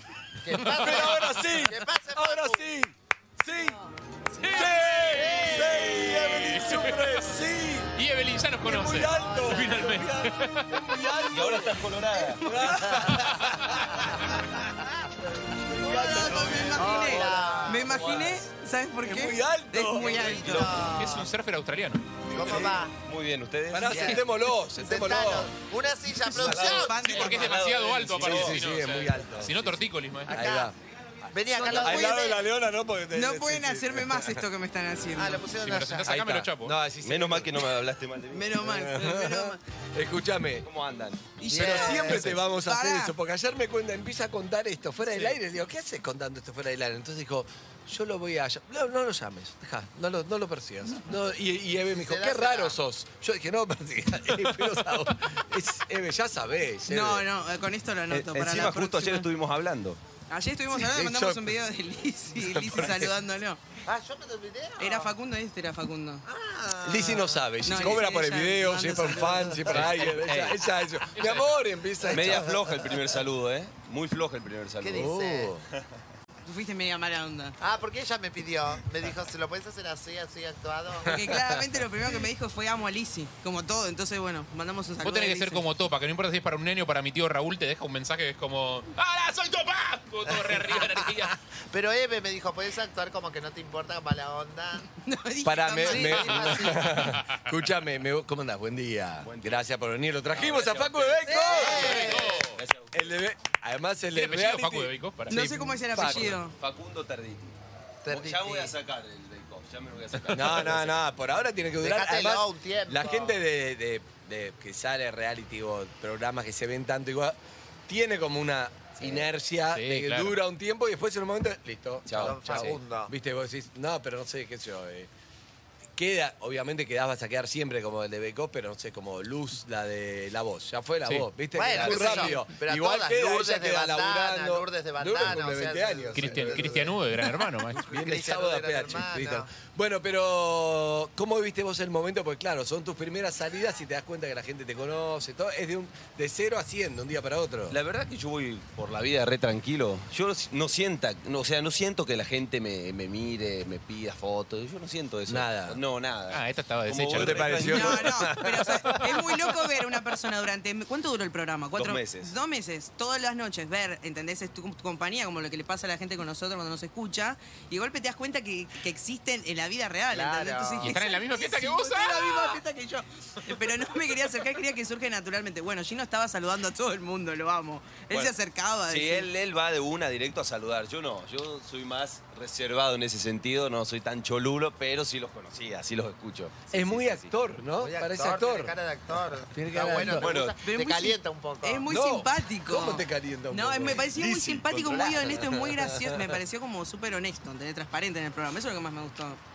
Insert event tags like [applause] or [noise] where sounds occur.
¿Qué [laughs] pasa? Pero ahora sí. ¿Qué pasa? Ahora Facu? sí. Sí. Sí. Sí. Evelyn Sucre, sí. Y Evelyn ya nos Es conoce. muy alto. Finalmente. Es muy alto. Y ahora estás colorada. me imaginé. Hola. me imaginé, ¿sabes por Es qué? muy alto. Ah, Es muy alto. Es un surfer australiano. ¿Cómo va? Muy bien, ¿ustedes? Pará, Bien. sentémoslo, sentémoslo. Sentanos. Una silla, producción. fan Sí, de- porque es Al lado demasiado de- alto, sí, aparte. sí, si sí, Ah, no, es muy alto. Si no, ¿eh? tortícolis, maestro. Ahí va. Vení acá, Solo- lo Al lado de la pueden. leona, ¿no? Porque te- No sí, pueden sí. hacerme más esto que me están haciendo. Ah, lo pusieron Si me lo allá. sentás acá, me lo está. chapo. No, así sí. Menos mal que no me hablaste mal de mí. Menos mal, menos [laughs] mal. Escúchame. ¿Cómo andan? Y Bien. yo- Siempre te vamos a hacer Pará. eso, porque ayer me cuenta, empieza a contar esto fuera del Sí. aire. Le digo, ¿qué haces contando esto fuera del aire? Entonces dijo, yo lo voy a. llam- No, no lo llames, dejá, no lo, no lo persigas. No, y, y Eve me dijo, será, qué será". raro sos. Yo dije, no [laughs] persigas. Y pero sabo- es- Eve, ya sabés. Eve. No, no, eh, con esto lo Eh, anoto. para encima, la justo ayer próxima. estuvimos hablando. Ayer estuvimos hablando, Sí, mandamos yo- un video de [laughs] Lizzy, Lizzy saludándolo. Ah, yo me olvidé. Era Facundo, este era Facundo. Ah. Lizzy no sabe, No, cobra Lizzy por el ella video, manda siempre un fan, saludos. siempre alguien. Ella, ella, eso. Mi amor, empieza a Media floja el primer saludo, ¿eh? Muy floja el primer saludo. ¿Qué dice? Uh. Tú fuiste media mala onda. Ah, porque ella me pidió. Me dijo, ¿se lo puedes hacer así, así actuado? Porque claramente lo primero que me dijo fue amo a Lizzy, como todo. Entonces, bueno, mandamos un saludo. Vos tenés a que ser Lizzy. como Topa, que no importa si es para un nene o para mi tío Raúl, te deja un mensaje que es como ¡Ahora soy Topa! Como todo re [laughs] arriba energía. Pero Eve me dijo, ¿puedes actuar como que no te importa mala onda? [laughs] No, dije Pará, me- jamás. [laughs] Sí, me- así. [laughs] Escúchame, me- ¿cómo andás? Buen día. Gracias por venir. Lo trajimos a Facu de Sí. Beco. Oh, El de Be- Además, el ¿Tiene de apellido reality. Facu de Bicos? Para. No Sí, sé cómo es el Facu. apellido. Facundo Tarditi. Tarditi. Ya voy a sacar el bake off, ya me lo voy a [laughs] sacar. No, no, no, por ahora tiene que durar. Dejátelo Además, un tiempo. La gente de, de- de que sale reality o programas que se ven tanto igual, tiene como una inercia Sí, de que claro. dura un tiempo y después en un momento, listo, chao. Don Facundo. Viste, vos decís, no, pero no sé, qué sé yo. eh, Queda, obviamente quedás, vas a quedar siempre como el de Beco, pero no sé, como Luz, la de la voz. Ya fue la Sí. voz, ¿viste? Bueno, Queda qué sé yo, rápido. pero a Igual todas, queda, Lourdes ella de queda Bandana, laburando. Lourdes de Lourdes Bandana, cumple o sea, 20 años. eh. Cristian, Cristian Hugo, de gran hermano, maestro. [laughs] Viene Cristian sábado a Odera, PH, hermano. Cristian. Bueno, pero ¿cómo viste vos el momento? Porque claro, son tus primeras salidas y te das cuenta que la gente te conoce. Todo, es de, un, de cero a cien, de un día para otro. La verdad que yo voy por la vida re tranquilo. Yo no sienta, no, o sea, no siento que la gente me, me mire, me pida fotos. Yo no siento eso. Nada. No, nada. Ah, esta estaba Como deshecha. vos ¿No te re pareció? No, tranquilo. [laughs] no, pero o sea, es muy loco ver a una persona durante. ¿Cuánto duró el programa? meses. Dos meses, todas las noches, ver, ¿entendés? Es tu, tu compañía, como lo que le pasa a la gente con nosotros cuando nos escucha, y de golpe te das cuenta que, que existen en la vida real, Claro. ¿entendés? Y están en [laughs] la misma fiesta que vos, Están en la ¡ah! misma fiesta que yo. Pero no me quería acercar, quería que surge naturalmente. Bueno, Gino estaba saludando a todo el mundo, lo amo. Él Bueno, se acercaba. Sí, decía, él, él va de una directo a saludar. Yo no, yo soy más reservado en ese sentido, no soy tan cholulo, pero sí los conocía, sí los escucho. Sí, es sí, muy sí, sí. actor, ¿no? Oye, Oh, Parece Tiene actor. cara de actor. Tiene Está cara de bueno, actor. te, Bueno, gusta- pero te es muy calienta un poco. Es muy No, simpático. ¿cómo te calienta un No, poco? me pareció muy Lizzy, simpático, muy controlá. honesto, y muy gracioso. Me pareció como súper honesto, ¿entendés? transparente en el programa. Eso es lo que más me gustó.